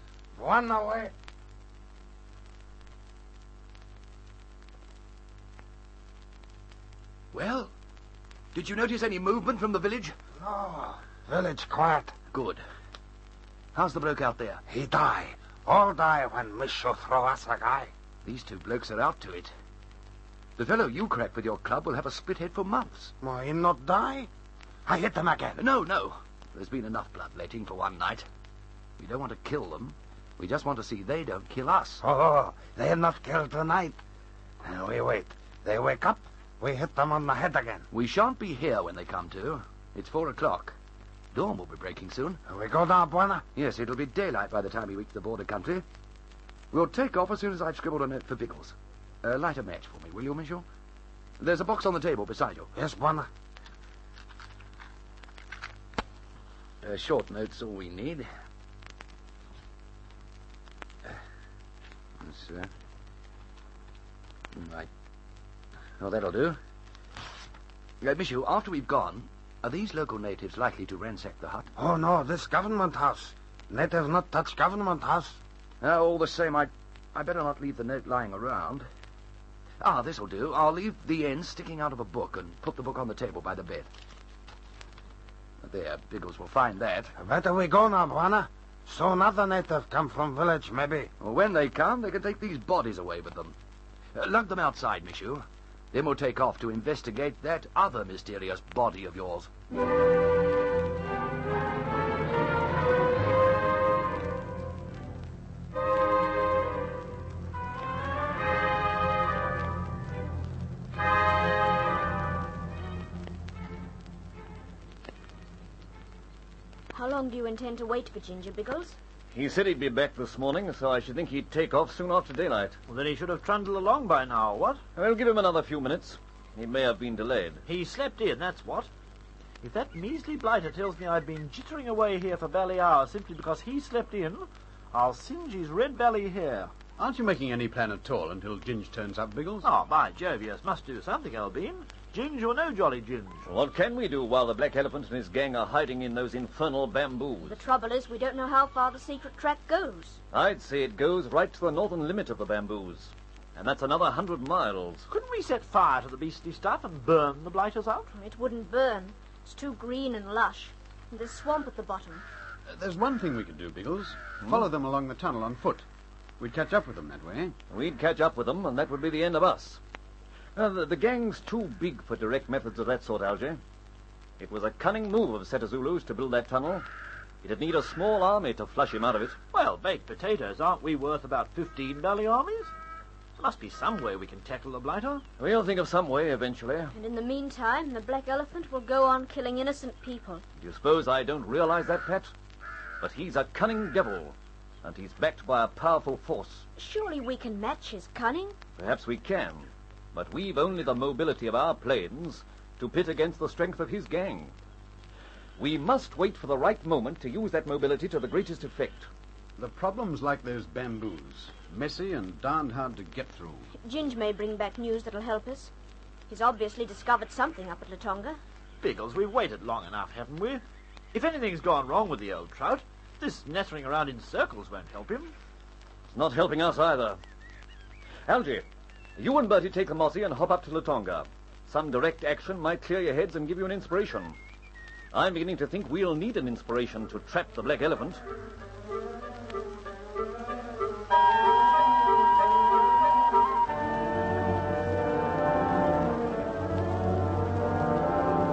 One away. Well, did you notice any movement from the village? No. Village quiet. Good. How's the bloke out there? He die. All die when Mishu throw assegai. These two blokes are out to it. The fellow you cracked with your club will have a split head for months. Why, he not die? I hit him again. No, no. There's been enough bloodletting for one night. We don't want to kill them. We just want to see they don't kill us. Oh, oh, oh. they have not killed tonight. Now we wait. They wake up, we hit them on the head again. We shan't be here when they come to. It's four o'clock. Dawn will be breaking soon. We go now, Bwana? Yes, it'll be daylight by the time we reach the border country. We'll take off as soon as I've scribbled a note for Biggles. Uh, light a match for me, will you, monsieur? There's a box on the table beside you. Yes, Bwana. A short note's all we need. Uh, Yes, uh, right. Oh, that'll do. Uh, monsieur, after we've gone, are these local natives likely to ransack the hut? Oh, no, this government house. Native not touch government house. Uh, all the same, I, I better not leave the note lying around. Ah, this'll do. I'll leave the end sticking out of a book and put the book on the table by the bed. There, Biggles will find that. Better we go now, Bwana. Soon other native come from village, maybe. Well, when they come, they can take these bodies away with them. Uh, lug them outside, monsieur. Then we'll take off to investigate that other mysterious body of yours. How long do you intend to wait for Ginger Biggles? He said he'd be back this morning, so I should think he'd take off soon after daylight. Well, then he should have trundled along by now, what? I'll give him another few minutes. He may have been delayed. He slept in, that's what. If that measly blighter tells me I've been jittering away here for barely hours simply because he slept in, I'll singe his red belly hair. Aren't you making any plan at all until Ginge turns up, Biggles? Oh, by Jove, yes, must do something, Albine. Ginge or no jolly Ginge. What can we do while the Black Elephant and his gang are hiding in those infernal bamboos? The trouble is, we don't know how far the secret track goes. I'd say it goes right to the northern limit of the bamboos. And that's another hundred miles. Couldn't we set fire to the beastly stuff and burn the blighters out? It wouldn't burn. It's too green and lush. And there's swamp at the bottom. Uh, There's one thing we could do, Biggles. Follow them along the tunnel on foot. We'd catch up with them that way. We'd catch up with them, and that would be the end of us. Uh, the, the gang's too big for direct methods of that sort, Algy. It was a cunning move of Setazulu's to build that tunnel. It'd need a small army to flush him out of it. Well, baked potatoes, aren't we worth about 15 belly armies? There must be some way we can tackle the blighter. We'll think of some way eventually. And in the meantime, the Black Elephant will go on killing innocent people. Do you suppose I don't realize that, Pat? But he's a cunning devil, and he's backed by a powerful force. Surely we can match his cunning. Perhaps we can, but we've only the mobility of our planes to pit against the strength of his gang. We must wait for the right moment to use that mobility to the greatest effect. The problem's like those bamboos. Messy and darned hard to get through. Ginge may bring back news that'll help us. He's obviously discovered something up at Latonga. Biggles, we've waited long enough, haven't we? If anything's gone wrong with the old trout, this nattering around in circles won't help him. It's not helping us either. Algy, you and Bertie take the Mossy and hop up to Latonga. Some direct action might clear your heads and give you an inspiration. I'm beginning to think we'll need an inspiration to trap the black elephant.